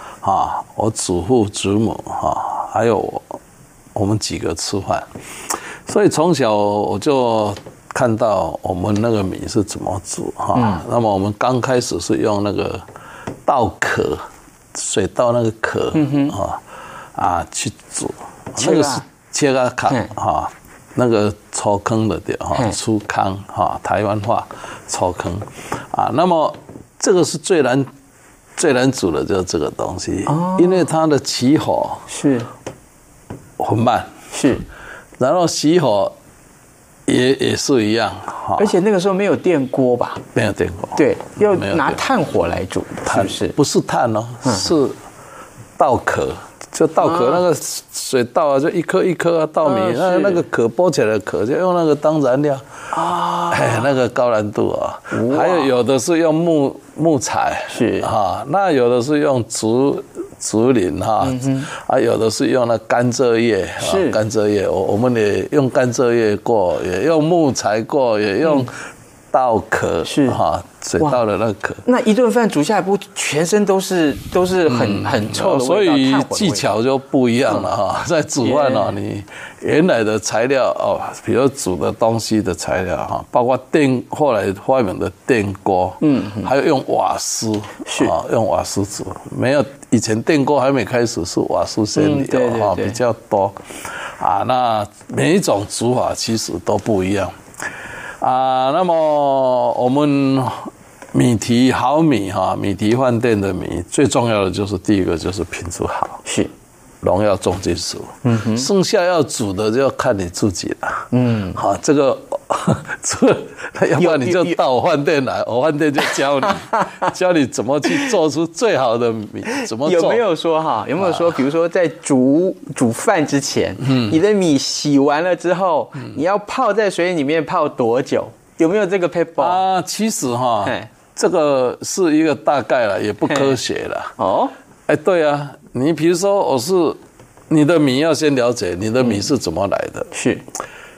啊，我祖父祖母啊，还有我我们几个吃饭。所以从小我就看到我们那个米是怎么煮哈。那么我们刚开始是用那个。稻壳，水稻那个壳啊啊去煮，那个是切个坎哈，那个抽坑的掉哈，出坑哈，台湾话抽坑啊。那么这个是最难最难煮的，就是这个东西，因为它的起火是。很慢，是，然后熄火。也也是一样，哈而且那个时候没有电锅吧？没有电锅，对，要拿炭火来煮，是不是？不是炭哦，是稻壳，就稻壳那个水稻啊，就一颗一颗啊，稻米那那个壳剥起来的壳，就用那个当燃料啊，哎，那个高难度啊，还有有的是用木木材，是。哈，那有的是用竹。竹林哈，啊，有的是用那甘蔗叶，是。甘蔗叶，我我们也用甘蔗叶过，也用木材过，也用稻壳，是哈。水稻的那个壳，那一顿饭煮下来不全身都是都是很很臭的所以技巧就不一样了哈。在煮饭哦，你原来的材料哦，比如煮的东西的材料哈，包括电后来发明的电锅，嗯，还有用瓦斯，是啊，用瓦斯煮，没有以前电锅还没开始是瓦斯先有哈，比较多啊。那每一种煮法其实都不一样。啊，那么我们米提好米哈，米提饭店的米最重要的就是第一个就是品质好，是。农药重金属，嗯哼，剩下要煮的就要看你自己了，嗯，好，这个除了，要不然你就到我饭店来，我饭店就教你，教你怎么去做出最好的米，怎么做。有没有说哈？有没有说，比如说在煮煮饭之前，你的米洗完了之后，你要泡在水里面泡多久？有没有这个 paper？啊？其实哈嘿，这个是一个大概了，也不科学了。哦，哎，对啊，你比如说我是你的米要先了解你的米是怎么来的，是